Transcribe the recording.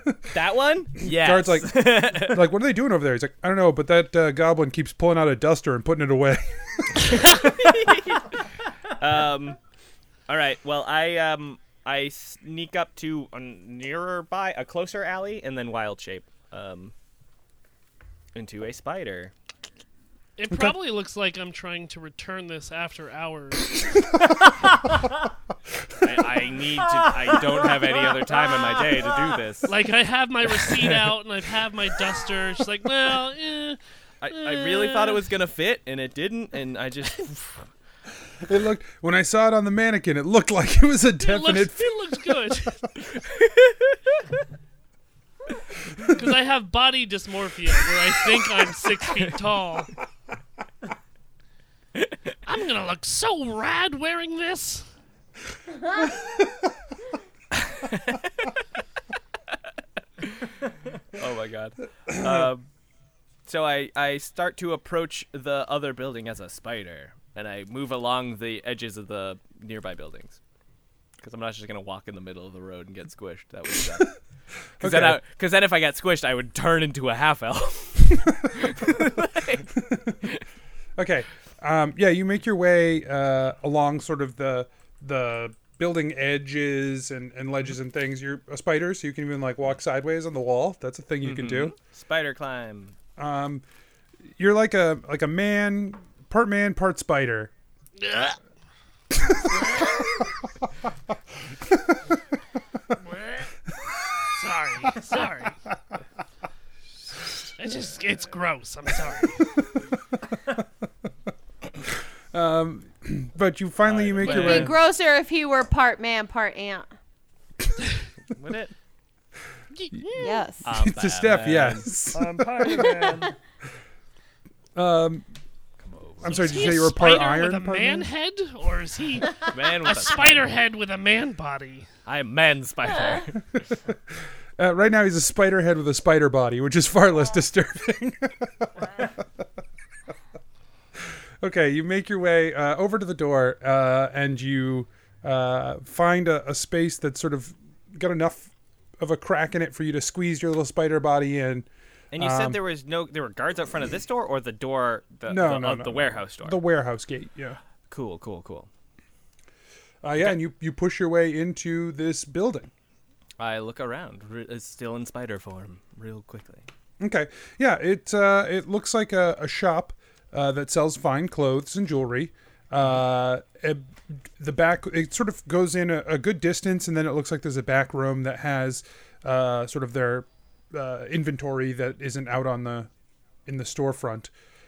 that one? Yes. Guard's like, like, what are they doing over there? He's like, I don't know, but that uh, goblin keeps pulling out a duster and putting it away. um, all right. Well, I um, I sneak up to a nearer by a closer alley and then wild shape um, into a spider. It probably looks like I'm trying to return this after hours. I, I need to. I don't have any other time in my day to do this. Like I have my receipt out and I have my duster. She's like, well, eh, I, I really thought it was gonna fit, and it didn't, and I just. it looked when I saw it on the mannequin, it looked like it was a definite. Looks, it looks good. Because I have body dysmorphia where I think I'm six feet tall. I'm gonna look so rad wearing this. oh my god. Um, so I, I start to approach the other building as a spider, and I move along the edges of the nearby buildings. Because I'm not just gonna walk in the middle of the road and get squished. That would suck. Because then, I- Okay. 'cause then, if I got squished, I would turn into a half elf. okay, um, yeah, you make your way uh, along sort of the the building edges and, and ledges and things. You're a spider, so you can even like walk sideways on the wall. That's a thing you can Mm-hmm. do. Spider climb. Um, you're like a like a man, part man, part spider. sorry, sorry. It's just, it's gross. I'm sorry. Um, but you finally you make your It'd way. be grosser if he were part man, part ant. Would it? Yes. Um, I'm It's a step, Batman. yes. I'm Spider-Man. Um, I'm sorry, Is did he you say a you were part spider iron? with a part man head, or is he Man a with a spider head with a man body? I'm man spider. Uh, right now, he's a spider head with a spider body, which is far less disturbing. okay, you make your way uh, over to the door, uh, and you uh, find a, a space that's sort of got enough of a crack in it for you to squeeze your little spider body in. And you said Um, there was no there were guards out front of this door or the door the no, the, no, uh, no, the no. warehouse door. The warehouse gate, yeah. Cool, cool, cool. Uh, yeah, and you, you push your way into this building. I look around, re- it's still in spider form, real quickly. Okay. Yeah, it uh, it looks like a, a shop uh, that sells fine clothes and jewelry. Uh, it- the back it sort of goes in a, a good distance, and then it looks like there's a back room that has uh, sort of their uh, inventory that isn't out on the in the storefront.